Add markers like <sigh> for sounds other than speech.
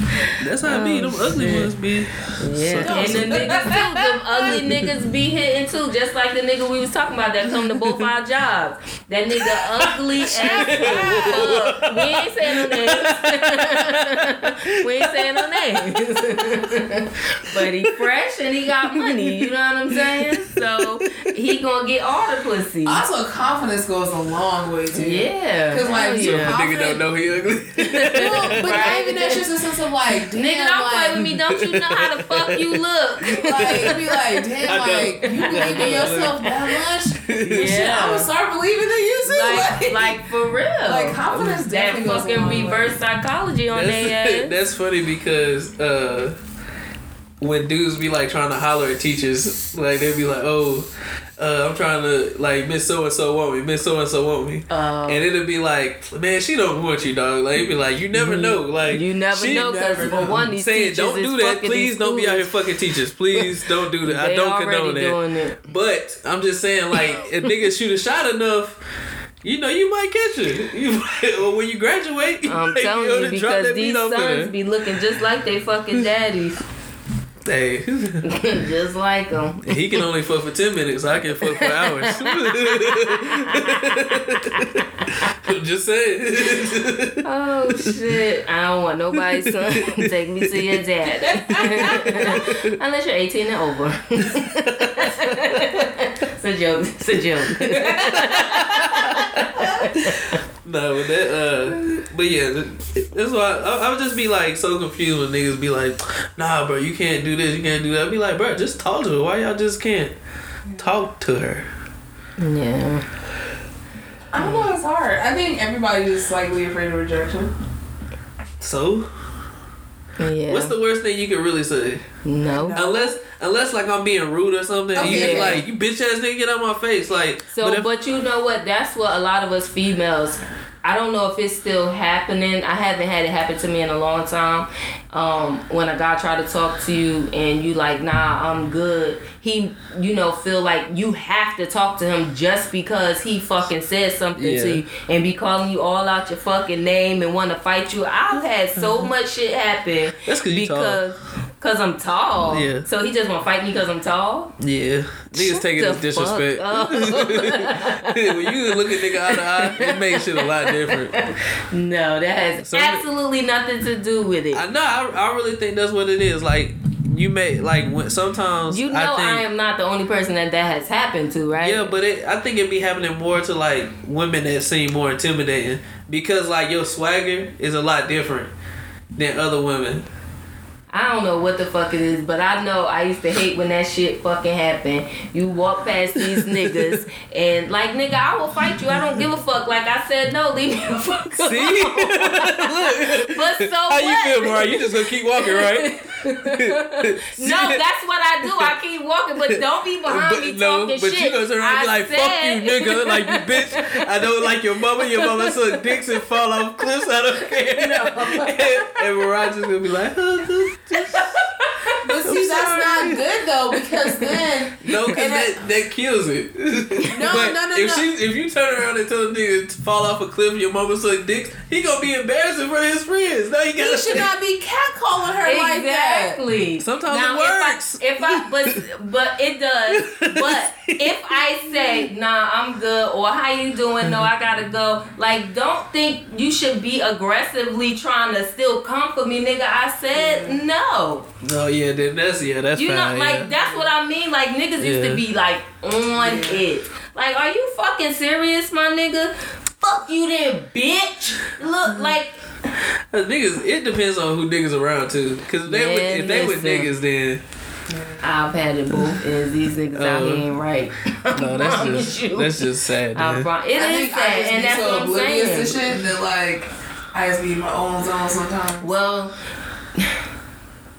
That's how it be. Them Oh, ugly shit. ones be. Yeah, So- and the niggas <laughs> too, them ugly niggas be hitting too, just like the nigga we was talking about that come to both our jobs. That nigga ugly <laughs> as fuck. We ain't saying no names. <laughs> we ain't saying no names. but he fresh and he got money. You know what I'm saying? So he gonna get all the pussy. Also, confidence goes a long way too. Yeah. Cause like, Hell you yeah. Nigga don't know he ugly. Well, but not even that's just a sense of like like, damn, Nigga, don't like, play with me. Don't you know how the fuck you look? <laughs> Like, it'd be like, damn, like, you believe in yourself that much? <laughs> Shit, Yeah. I'm gonna start believing in you too. like, like for real. Like, confidence that definitely goes fucking long way. reverse psychology on their That's, ass. <laughs> that's funny because uh, when dudes be like trying to holler at teachers, like they'd be like, "Oh, uh, I'm trying to like Miss So and So want me, Miss So and So want me," Uh, and it'll be like, "Man, she don't want you, dog." Like it'd be like, "You never know." Like you never know because for one, these saying, teachers "Don't do that, please. Don't be out here fucking teachers, please. <laughs> Don't do that. I don't condone that." doing it. But I'm just saying, like, if <laughs> niggas shoot a shot enough. You know, you might catch it. You might, or when you graduate, <laughs> you I'm might be telling able you to drop because that these beat off of sons be looking just like they fucking daddies, Hey. <laughs> just like him. He can only fuck for ten minutes. I can fuck for hours. <laughs> Just saying. Oh shit! I don't want nobody's son to <laughs> take me to your dad, unless you're 18 and over. it's a joke. It's a joke. No, but that. Uh, but yeah, that's why I, I would just be like so confused when niggas be like, "Nah, bro, you can't do this, you can't do that." I'd be like, "Bro, just talk to her. Why y'all just can't talk to her?" Yeah. I don't know, it's hard. I think everybody's just slightly afraid of rejection. So, Yeah. what's the worst thing you can really say? no. Unless, unless like I'm being rude or something, you Okay. be like, "You bitch ass nigga, get out my face!" Like, So, but but, you know what? That's what a lot of us females. I don't know if it's still happening. I haven't had it happen to me in a long time. Um, when a guy try to talk to you and you like, nah, I'm good. He, you know, feel like you have to talk to him just because he fucking said something Yeah. to you and be calling you all out your fucking name and want to fight you. I've had so <laughs> much shit happen That's 'cause you tall. because. Cause I'm tall. Yeah. So he just wanna fight me cause I'm tall. yeah, niggas taking this disrespect. Oh. <laughs> when you look at nigga eye to eye, it makes shit a lot different. No, that has So- absolutely nothing to do with it. I know. I, I really think that's what it is. Like you may like when sometimes you know, I I, am not the only person that that has happened to, right? yeah, but it I think it be happening more to like women that seem more intimidating because like your swagger is a lot different than other women. I don't know what the fuck it is, but I know I used to hate when that shit fucking happened. You walk past these <laughs> niggas and like nigga, I will fight you. I don't give a fuck. Like I said, no, leave me the fuck alone. See, <laughs> look. But so How you feel, Mariah? You just gonna keep walking, right? <laughs> <laughs> No, that's what I do. I keep walking, but don't be behind me But no, talking but shit. you gonna turn around and be I like, "Fuck you, nigga!" Like you bitch. I don't like your mama. Your mama suck dicks and fall off cliffs. I don't care. <laughs> <laughs> and, and Mariah just gonna be like, "Huh, just- just- But see, that's sorry. not good though, because then No, because that, that kills it. No, but no, no, if no. she if you turn around and tell a nigga to fall off a cliff, your mama suck dicks, he gonna be embarrassed in front of his friends. Now you he gotta should not be catcalling her like that. Exactly. Sometimes now, it works. If I, if I, but but it does. But if I say, nah, I'm good, or how you doing? No, I gotta go. Like, don't think you should be aggressively trying to still come for me, nigga. I said no. No, yeah, then that's yeah, that's You know, fine. like yeah. that's what I mean. Like niggas used to be like on it. Like, are you fucking serious, my nigga? Fuck you, then, bitch. Look, like. Uh, niggas, it depends on who niggas around too. Cause if they with, if they with niggas, then I've had it both ends. These niggas out Oh. here ain't right. <laughs> no, that's just you. that's just sad. I Man. pro- it I is think I sad, just and be that's so what I'm oblivious saying. to shit that like I just be in my own zone sometimes. Well,